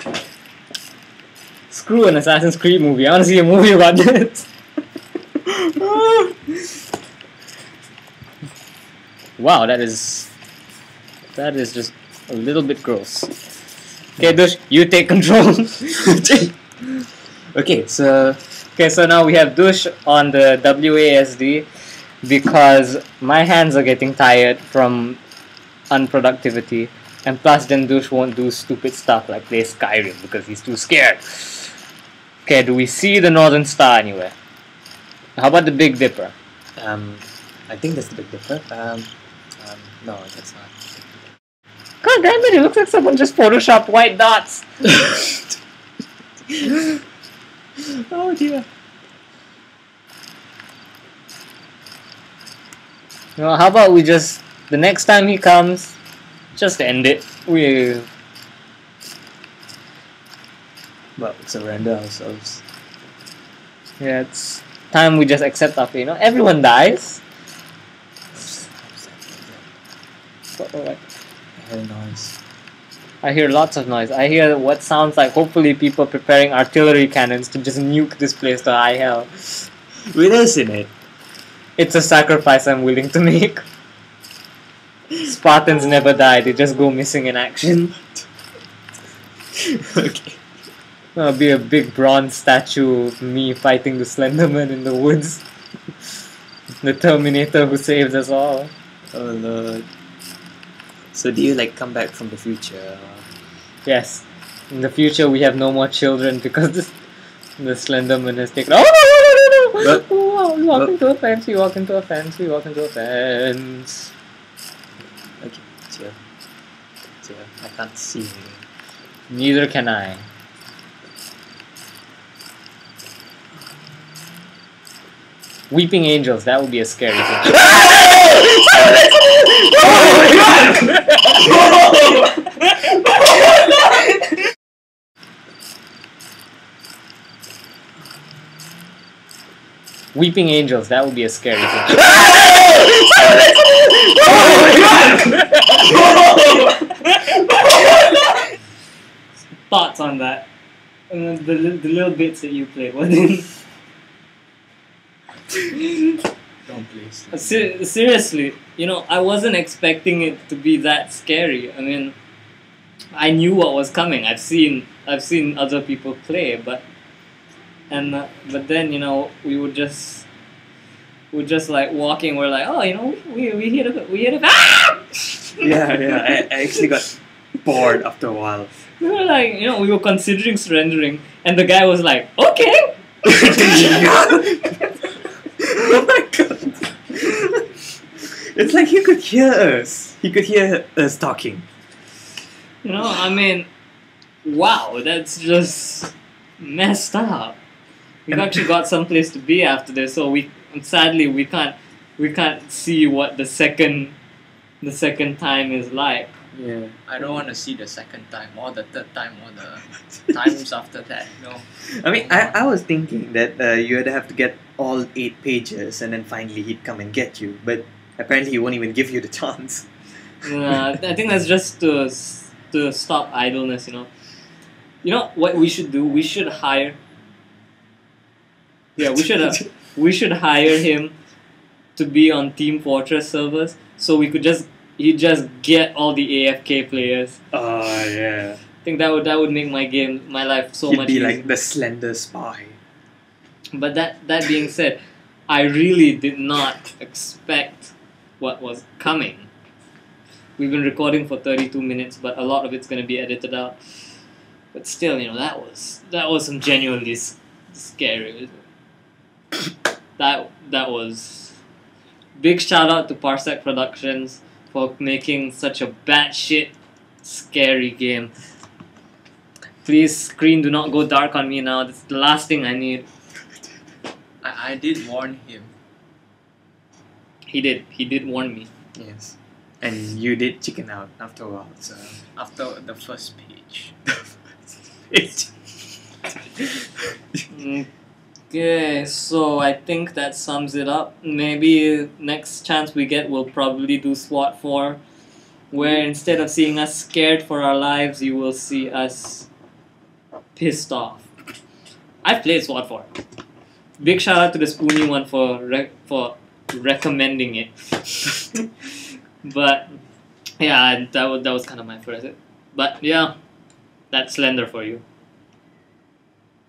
Screw an Assassin's Creed movie. I want to see a movie about this. wow, that is that is just a little bit gross. Okay, Dush, you take control. okay, so okay, so now we have Dush on the WASD because my hands are getting tired from unproductivity, and plus then Dush won't do stupid stuff like play Skyrim because he's too scared. Okay, do we see the Northern Star anywhere? How about the Big Dipper? um, I think that's the Big Dipper. Um, no, that's not. God damn it, it looks like someone just photoshopped white dots. oh dear. You know, how about we just the next time he comes, just end it. We Well, surrender ourselves. yeah, it's time we just accept our fate. You know, everyone dies. But, alright. I hear noise. I hear lots of noise. I hear what sounds like hopefully people preparing artillery cannons to just nuke this place to high hell. With us in it. It's a sacrifice I'm willing to make. Spartans never die, they just go missing in action. okay. There'll be a big bronze statue of me fighting the Slenderman in the woods. the Terminator who saved us all. Oh lord. So do you like come back from the future? Yes. In the future, we have no more children because this, the Slenderman has taken. Oh no no no no! But- Oh, we walk but- into a fence. We walk into a fence. We walk into a fence. Okay, chill. Chill. I can't see anything. Neither can I. Weeping angels. That would be a scary thing. Weeping angels. That would be a scary thing. Thoughts on that? And the, the, the little bits that you played. What did Don't play Uh, Ser- seriously, you know, I wasn't expecting it to be that scary. I mean, I knew what was coming. I've seen I've seen other people play, but and uh, but then you know we would just we're just like walking. We're like, oh, you know, we we hit a we hit a. Ah! yeah, yeah. I, I actually got bored after a while. We were like, you know, we were considering surrendering, and the guy was like, okay. oh my god. It's like he could hear us. He could hear us talking. You know, I mean, wow, that's just messed up. We've actually got someplace to be after this, so we sadly we can't we can't see what the second the second time is like. Yeah. I don't want to see the second time or the third time or the times after that. No. I mean, I, I was thinking that uh, you'd have to get all eight pages and then finally he'd come and get you, but apparently he won't even give you the chance. Nah, I think that's just to to stop idleness. You know, you know what we should do? We should hire. Yeah, we should uh, we should hire him to be on Team Fortress servers, so we could just he just get all the AFK players. Oh, yeah. I think that would that would make my game my life so he'd much be easier. like the slender spy. But that that being said, I really did not expect what was coming. We've been recording for 32 minutes, but a lot of it's going to be edited out. But still, you know, that was that was some genuinely scary. That that was big shout out to Parsec Productions for making such a batshit scary game. Please, screen, do not go dark on me now. That's the last thing I need. I, I did warn him. He did. He did warn me. Yes. And you did chicken out after a while, so. After the first page. Mm, Okay, so I think that sums it up. Maybe next chance we get, we'll probably do SWAT 4, where instead of seeing us scared for our lives, you will see us pissed off. I've played SWAT 4. Big shout out to the Spoonie one for for recommending it. but yeah, that was that was kind of my first. But yeah, that's Slender for you.